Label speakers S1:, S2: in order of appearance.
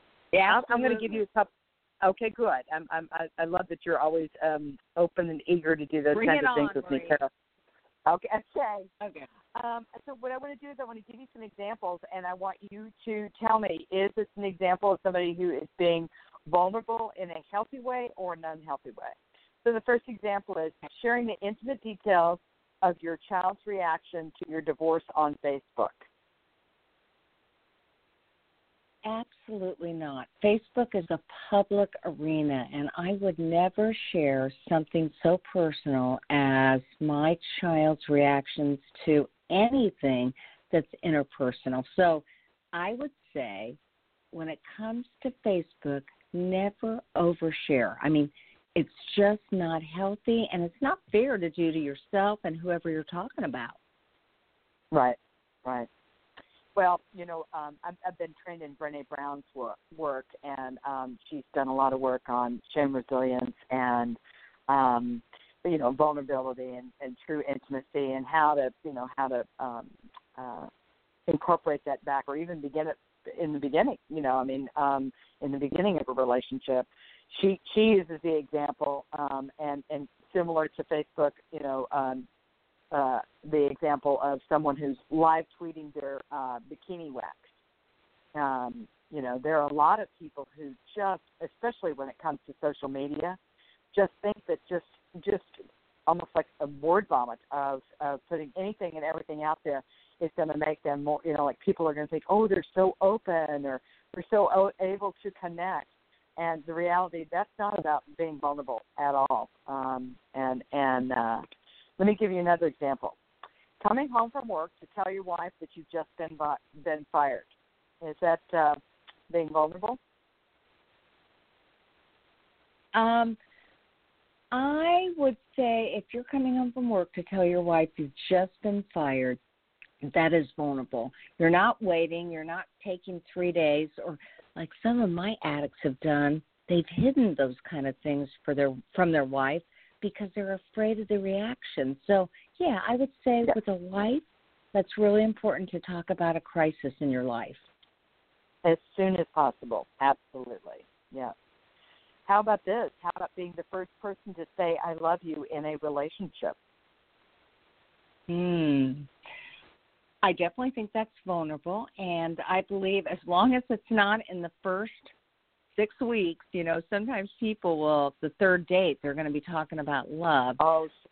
S1: yeah,
S2: I'm, I'm going to give you a couple. Okay, good. I'm, I'm, I, I love that you're always um, open and eager to do those
S1: Bring
S2: kinds
S1: it
S2: of things
S1: on,
S2: with
S1: Marie.
S2: me, Carol. Okay, okay.
S1: Okay.
S2: Um, so what I want to do is I want to give you some examples, and I want you to tell me: is this an example of somebody who is being vulnerable in a healthy way or an unhealthy way? So the first example is sharing the intimate details of your child's reaction to your divorce on Facebook.
S1: Absolutely not. Facebook is a public arena, and I would never share something so personal as my child's reactions to anything that's interpersonal. So I would say when it comes to Facebook, never overshare. I mean, it's just not healthy, and it's not fair to do to yourself and whoever you're talking about.
S2: Right, right. Well, you know, um, I've, I've been trained in Brene Brown's work, work and um, she's done a lot of work on shame resilience and, um, you know, vulnerability and, and true intimacy and how to, you know, how to um, uh, incorporate that back or even begin it in the beginning. You know, I mean, um, in the beginning of a relationship, she she uses the example um, and and similar to Facebook, you know, um, uh, the example of someone who's live tweeting their uh, bikini wax. Um, you know, there are a lot of people who just, especially when it comes to social media, just think that just just almost like a word vomit of of putting anything and everything out there is going to make them more. You know, like people are going to think, oh, they're so open or they're so able to connect. And the reality, that's not about being vulnerable at all. Um, and and uh, let me give you another example. Coming home from work to tell your wife that you've just been been fired. Is that uh, being vulnerable?
S1: Um, I would say if you're coming home from work to tell your wife you've just been fired, that is vulnerable. You're not waiting, you're not taking three days, or like some of my addicts have done, they've hidden those kind of things for their from their wife because they're afraid of the reaction. So yeah, I would say
S2: Yeah.
S1: with a wife, that's really important to talk about a crisis in your life.
S2: As soon as possible. Absolutely. Yeah. How about this? How about being the first person to say I love you in a relationship?
S1: Hmm. I definitely think that's vulnerable, and I believe as long as it's not in the first six weeks, you know, sometimes people will the third date they're going to be talking about love.
S2: Oh,